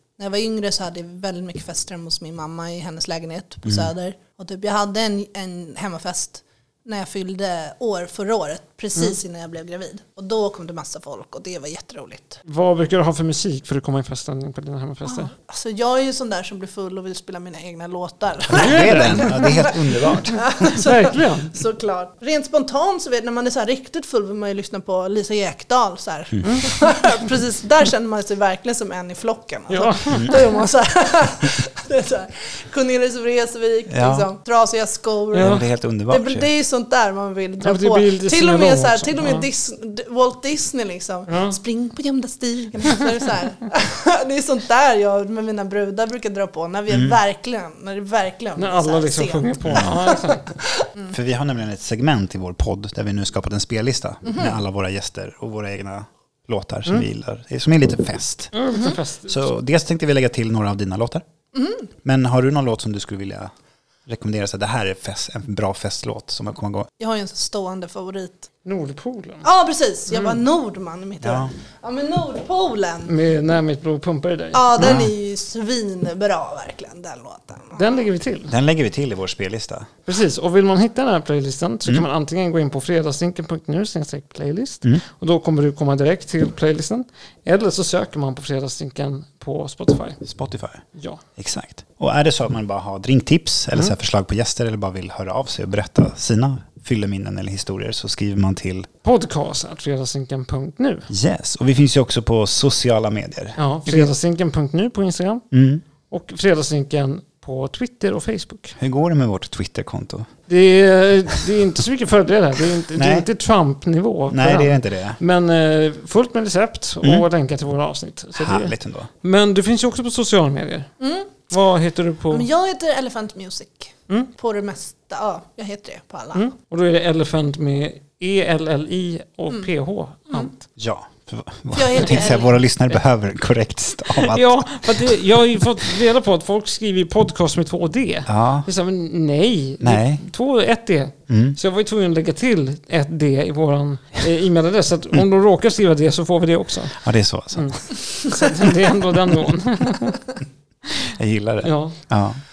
när jag var yngre så hade jag väldigt mycket fester hemma hos min mamma i hennes lägenhet på Söder. Och typ, jag hade en, en hemmafest när jag fyllde år förra året, precis innan jag blev gravid. Och då kom det massa folk och det var jätteroligt. Vad brukar du ha för musik för att komma i feststämning på dina hemmafester? Alltså jag är ju sån där som blir full och vill spela mina egna låtar. Det är den. Ja, det är helt underbart. Verkligen! Såklart. Rent spontant så vet när man är så här riktigt full vill man ju lyssna på Lisa Ekdahl. Så Mm. här. Mm. Precis, där känner man sig verkligen som en i flocken. alltså. Ja. Då är man så här, det är så här. Cornelis Vreeswijk, Ja. liksom, trasiga skor. Det är helt Det, underbart. blir- det är ju sånt där man vill dra men det på. blir lite Till och med, snurrigt så här, också. till och med Ja. Dis- Walt Disney liksom. Ja. Spring på gömda stigen. Så är det, så här. det är sånt där jag med mina brudar brukar dra på när vi är verkligen, när det verkligen Mm. När är så alla här liksom sent. sjunger på. Ja, exakt. För vi har nämligen ett segment i vår podd där vi nu skapat en spellista med alla våra gäster och våra egna låtar som vi gillar, som är lite fest. Ja, lite fest. Så dels tänkte vi lägga till några av dina låtar. Men har du någon låt som du skulle vilja rekommendera? Så här, det här är fest, en bra festlåt som man kommer gå. Jag har ju en sån stående favorit. Nordpolen. Ja, precis. Jag var Nordman i mitt Ja. ja. ja, men Nordpolen. Med När mitt blod pumpar i dig. Ja, den är ju svinbra verkligen, den låten. Den lägger vi till. Den lägger vi till i vår spellista. Precis, och vill man hitta den här playlisten så Mm. kan man antingen gå in på fredagsdrinken.nu snedstreck playlist och då kommer du komma direkt till playlisten. Eller så söker man på fredagsdrinken på Spotify. Spotify. Ja. Exakt. Och är det så att man bara har drinktips eller så här Mm. förslag på gäster eller bara vill höra av sig och berätta sina fylleminnen eller historier så skriver man till Podcast fredagsdrinken.nu. Yes. Och vi finns ju också på sociala medier. Ja, fredagsdrinken.nu på Instagram Mm. och fredagsdrinken på Twitter och Facebook. Hur går det med vårt Twitterkonto? Det är, det är inte så mycket förberedd här. Det är inte, det är Nej. inte Trump-nivå. på Nej, den. det är inte det. Men eh, fullt med recept och länkar till våra avsnitt. Så det, Härligt ändå. men du finns ju också på sociala medier. Vad heter du på? Men jag heter Elephant Music. Mm. På det mesta. Ja, jag heter det på alla. Mm. Och då är det Elephant med E E-L-L-I och Mm. PH. Ant. Ja. För, För jag jag, är tänkte säga, ärlig. våra lyssnare behöver korrekt stavat. Ja, för att det, jag har ju fått reda på att folk skriver podcast med två D. Ja. Det är så, här, men nej, det är Nej. två, ett D. Mm. Så jag var ju tvungen att lägga till ett D i våran eh, e-mailadress. Så att om de råkar skriva det så får vi det också. ja, det är så alltså. Mm. Så att det är ändå den nivån. Jag gillar det. Ja. Ja.